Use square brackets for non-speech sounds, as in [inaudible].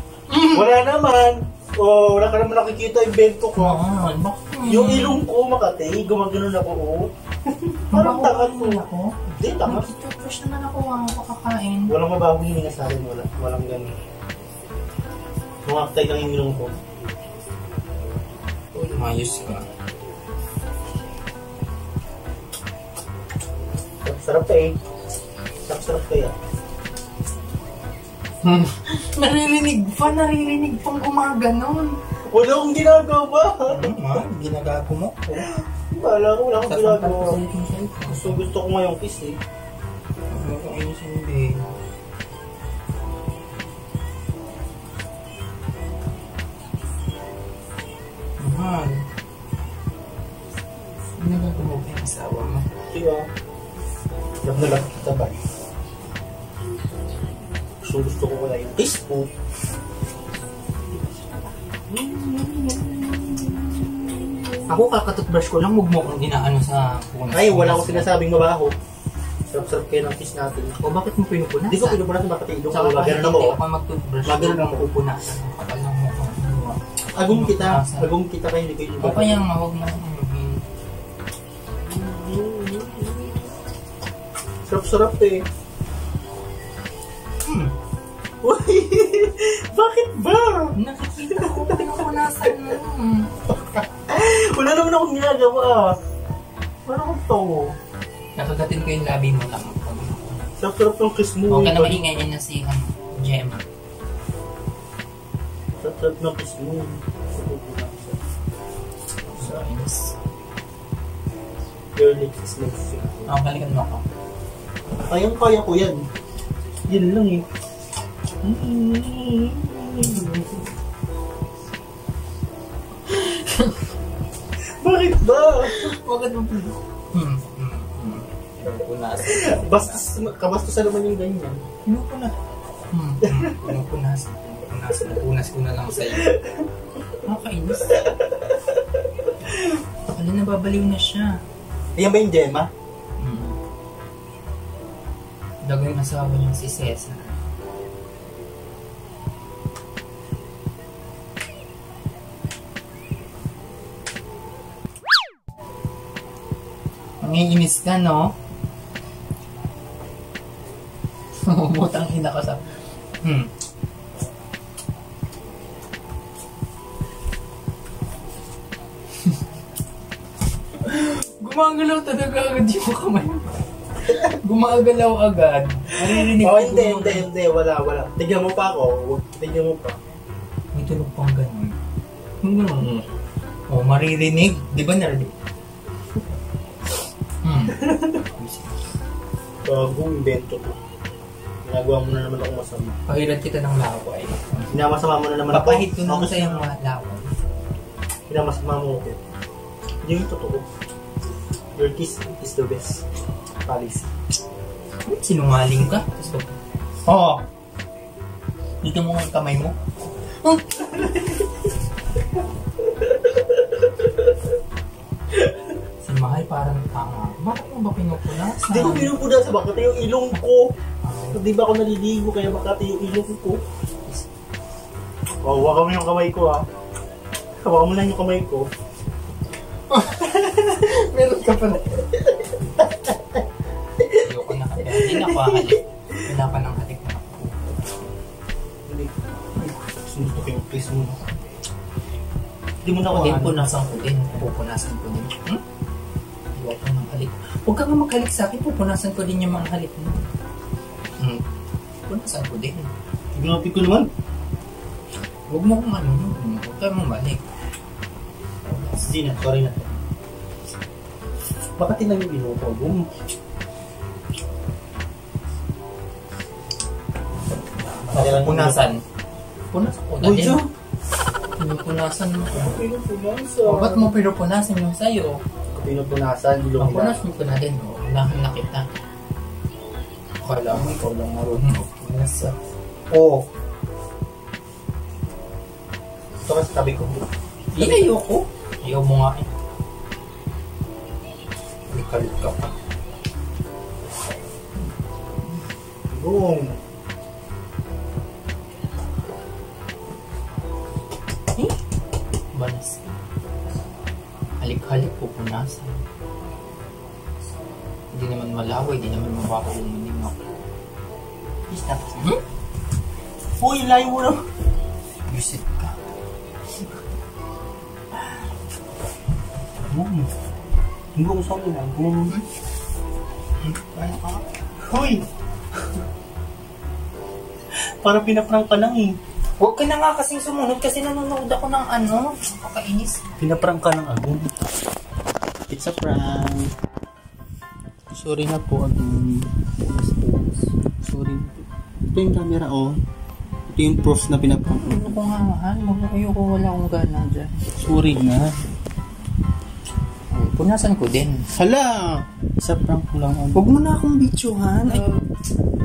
Wala naman. O, wala ka naman nakikita yung bento ko. man, bakit? Yung ilong ko, makati, gumagano'n ako, oh. Parang tangat ko. ako. Hindi, tangat. Mag-toothbrush naman ako ang kakakain. Walang mababong hininga sa akin, wala. Walang ganun. Mumaktay lang yung ilong ko. Mayos ka. Sarap ka eh. Sarap-sarap kaya. Hmm. [laughs] naririnig pa, naririnig pang gumaganon. Wala akong ginagawa. Ha? Ginagago mo? [laughs] Wala wala akong ginagawa. Gusto, gusto ko ngayong kiss eh. Ano ayos hindi? Mahal. Mo ba yung asawa mo? Kaya, love na love kita ba? Gusto, gusto ko wala yung kiss po. Ako kakatutbrush ko lang, huwag mo akong ginaano sa punas. Ay, wala akong sinasabing mabaho. Sarap-sarap kayo ng kiss natin. O bakit mo pinupunasan? Hindi ko pinupunasan bakit ilong ko. kahit Gano'n na hindi ako mag-toothbrush, Magano huwag na mo mo. pupunasan. Ang mo. Agong kita. Agong kita kayo hindi kayo O kaya nga, huwag akong Sarap-sarap eh. Hmm. Uy! [laughs] Bakit ba? Nakikita ko pinupunasan mo. [laughs] [laughs] Wala naman akong ginagawa. Wala akong tawo. Nakagatin ko yung labi mo lang. Sarap-sarap ng kiss mo. Huwag ka na maingay na si ano, Gemma. Sarap-sarap ng kiss mo. So, yes. Your lips is like sick. Balikan mo ako. Kayang kaya ko yan. Yan lang eh. Bakit ba? Huwag mo. Hmm. Hmm. Hmm. Pinupunasan. Bastos, kabastusan naman yung ganyan. Pinupunasan. Hmm. Hmm. Pinupunasan. Pinupunasan. Napunas ko na lang sa'yo. Nakakainis. Akala nababaliw na siya. Ayan ba yung Gemma? Hmm. Dago yung asawa niya si Cesar. Nangiinis ka, no? [laughs] Butang ina ka sa... Hmm. [laughs] Gumagalaw talaga agad yung kamay. Gumagalaw agad. Naririnig Oh, ko hindi, hindi, hindi. Wala, wala. Tignan mo pa ako. Tignan mo pa. May tunog pang ganun. Yung ganun. Oh, maririnig. Di ba narinig? Hmm. Bago invento ko. Ginagawa mo na naman ako masama. Pahiran kita ng laway. Pinamasama mo na naman ako. Papahit ko na Ako sa yung mga laway. Pinamasama mo ako. Hindi yung totoo. Your kiss is the best policy. Sinungaling ka. So, Oo. Dito mo ang kamay mo. Oh. [laughs] Mahal parang tanga. Bakit mo ba pinupunasan? Hindi ko pinupuda sa bakit yung ilong ko. Di ba ako naliligo kaya makati yung ilong ko? Oh, hawakan mo yung kamay ko ha. Hawakan mo lang yung kamay ko. [laughs] Meron ka pala. Ayoko na kaya. Hindi na halik. Wala pa ng halik na ako. Hindi. Gusto ko yung kiss mo. Hindi mo na ako Ako din, ano. punasan ko din. Pupunasan ko din. Hmm? huwag kang manghalik. Huwag kang maghalik sa akin, pupunasan ko din yung mga halik mo. Hmm. Pupunasan ko din. Grabe ko naman. Huwag mo kung ano, huwag kang mamalik. Sige na, sorry na. Baka tinanong yung binuto ko. Punasan. Punasan ko na din. Punasan mo. Pinupunasan. O, ba't mo pinupunasan yung sayo? Pinupunasan, Ang ilong punas mo ko na din. O, unahan na kita. Akala mo ikaw lang marunong magpunasa. Oo. Ito kasi tabi ko. Hindi, ayoko. Ayaw mo nga eh. Likalit ka pa. Boom. Halik-halik pupunasan. Hindi naman malaway, hindi naman mabaho yung manimok. Tapos na. Hmm? Uy, layo mo na. Visit ka. Boom. Hindi ko sabi na. Boom. Uy! [laughs] Para pinaprank ka lang eh. Huwag ka na nga kasing sumunod kasi nanonood ako ng ano. Nakakainis. Pinaprank ka lang agum. It's a prank. Sorry na po agum. Sorry. Ito yung camera oh. Ito yung proof na pinaprank. Ano ko nga mahal? Ayoko wala akong gana dyan. Sorry na. Ay, Punasan ko din. Hala! Isa prank ko lang. Huwag mo na akong videohan. Ay,